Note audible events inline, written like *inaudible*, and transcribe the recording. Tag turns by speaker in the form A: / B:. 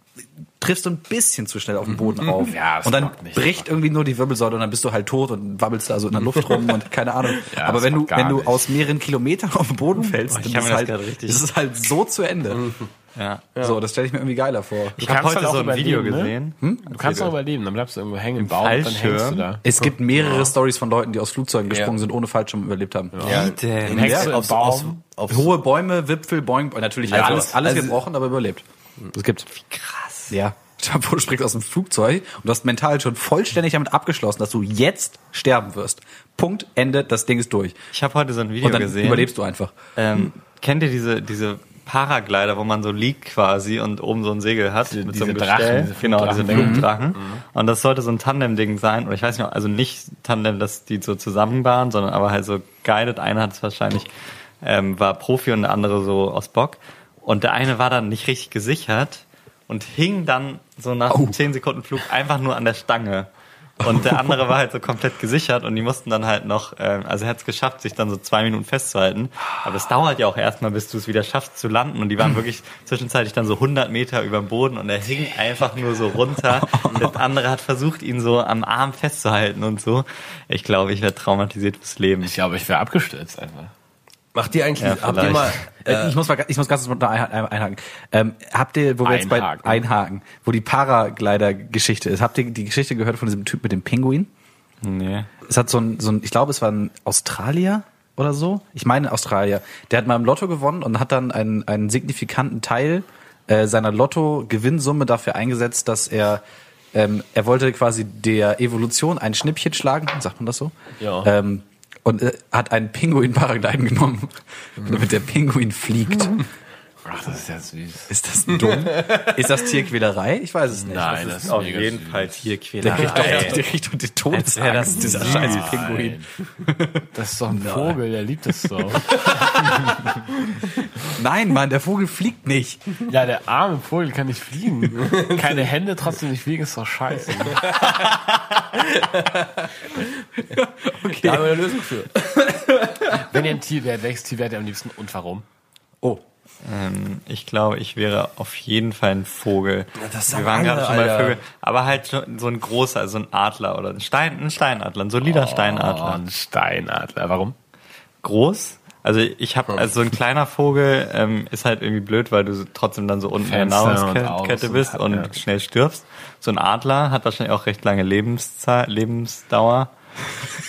A: triffst du ein bisschen zu schnell auf den Boden auf.
B: Ja, das
A: und dann
B: macht nichts.
A: bricht irgendwie nur die Wirbelsäule und dann bist du halt tot und wabbelst da so in der Luft rum und keine Ahnung.
B: Ja,
A: Aber
B: das
A: wenn du,
B: macht gar
A: wenn du
B: nichts.
A: aus mehreren Kilometern auf den Boden fällst,
C: Boah, ich
A: dann
C: hab
A: ist,
C: mir das
A: halt,
C: gerade richtig-
A: ist es halt so zu Ende.
C: Ja.
A: So, das stelle ich mir irgendwie geiler vor.
B: Du
C: Ich habe
B: kannst
C: heute
B: halt auch
C: so ein Video
B: überleben, ne?
C: gesehen.
B: Du kannst noch überleben, dann bleibst du irgendwo hängen im Baum, dann
C: Fallschirm?
B: hängst du da.
A: Es gibt mehrere Stories von Leuten, die aus Flugzeugen gesprungen sind, ohne Fallschirm überlebt haben.
D: Ja,
B: Dann
C: denn?
B: hängst du
D: Ja,
B: im
D: aufs- aufs-
B: Baum.
D: aufs-
A: Hohe Bäume, Wipfel, Boing, Boing, natürlich
D: Also,
A: alles, alles
D: also-
A: gebrochen, aber überlebt. Das gibt. krass. Ja. Stampo, du springst aus dem Flugzeug und du hast mental schon vollständig damit abgeschlossen, dass du jetzt sterben wirst. Punkt, Ende, das Ding ist durch.
C: Ich habe heute so ein Video
A: Und dann
C: gesehen.
A: überlebst du einfach.
C: Ähm, kennt ihr diese, diese Paraglider, wo man so liegt quasi und oben so ein Segel hat mit so einem
B: diese Drachen,
C: Gestell?
B: diese
C: genau, diese
B: Flugdrachen. Mhm.
C: Flugdrachen. Und das sollte so ein Tandem-Ding sein. Oder ich weiß nicht, also nicht Tandem, dass die so zusammenbahnen, sondern aber halt so guided. Einer hat es wahrscheinlich, ähm, war Profi und der andere so aus Bock. Und der eine war dann nicht richtig gesichert und hing dann so nach
A: Au.
C: 10 Sekunden Flug einfach nur an der Stange. Und der andere war halt so komplett gesichert und die mussten dann halt noch, ähm, also er hat es geschafft, sich dann so zwei Minuten festzuhalten. Aber es dauert ja auch erstmal, bis du es wieder schaffst zu landen. Und die
A: Mhm.
C: waren wirklich zwischenzeitlich dann so 100 Meter über dem Boden und er hing einfach nur so runter. Der andere hat versucht, ihn so am Arm festzuhalten und so. Ich glaube, ich werde traumatisiert fürs Leben.
B: Ich glaube, ich wäre abgestürzt einfach.
D: Macht ihr eigentlich,
C: Ja,
D: habt ihr mal,
A: Äh, ich, muss mal, ich muss ganz kurz mal ein- ein- einhaken. Ähm, habt ihr, wo wir jetzt bei
B: Einhaken.
A: Einhaken, wo die Paraglider-Geschichte ist, habt ihr die Geschichte gehört von diesem Typ mit dem Pinguin?
C: Nee.
A: Es hat so ein, so ein ich glaube, es war ein Australier oder so. Ich meine Australier. Der hat mal im Lotto gewonnen und hat dann einen, einen signifikanten Teil äh, seiner Lotto-Gewinnsumme dafür eingesetzt, dass er ähm, er wollte quasi der Evolution ein Schnippchen schlagen, sagt man das so?
B: Ja.
A: Ähm, und äh, hat einen Pinguin Paragliden genommen,
B: Mhm.
A: damit der Pinguin
B: *laughs*
A: fliegt.
B: Ach, das ist ja süß.
A: Ist das dumm? Ist das Tierquälerei? Ich weiß es nicht.
B: Nein,
C: Das ist auf jeden Fall
A: Der
C: Tierquälerei.
A: kriegt, doch, der kriegt doch die Todesangst, dieser scheiß Pinguin.
B: *laughs* Das ist doch ein Vogel, der liebt das so.
A: Nein, Mann, der Vogel fliegt nicht.
B: *laughs* ja, der arme Vogel kann nicht fliegen. Keine Hände, trotzdem nicht fliegen, ist doch scheiße.
D: da haben wir eine
C: *laughs*
D: Lösung für.
B: Wenn ihr ein Tier wärt, welches Tier wärt ihr am liebsten und warum?
A: Oh,
C: Ähm, ich glaube, ich wäre auf jeden Fall ein Vogel.
D: das
C: Wir
D: sagen
C: waren gerade
D: alle,
C: schon bei
D: Alter.
C: Vögeln. Aber halt schon so ein großer, also ein Adler oder ein, Stein, ein Steinadler, ein solider
B: Oh,
C: Steinadler.
B: ein Steinadler. Warum?
C: Groß. Also ich habe, also so ein kleiner Vogel ähm, ist halt irgendwie blöd, weil du so- trotzdem dann so unten in der
B: Fenster und
C: Nahrungskette
B: aus
C: bist
B: und-
C: und
B: ja.
C: schnell stirbst. So ein Adler hat wahrscheinlich auch recht lange
B: *laughs*
C: Lebenszeit, Lebensdauer.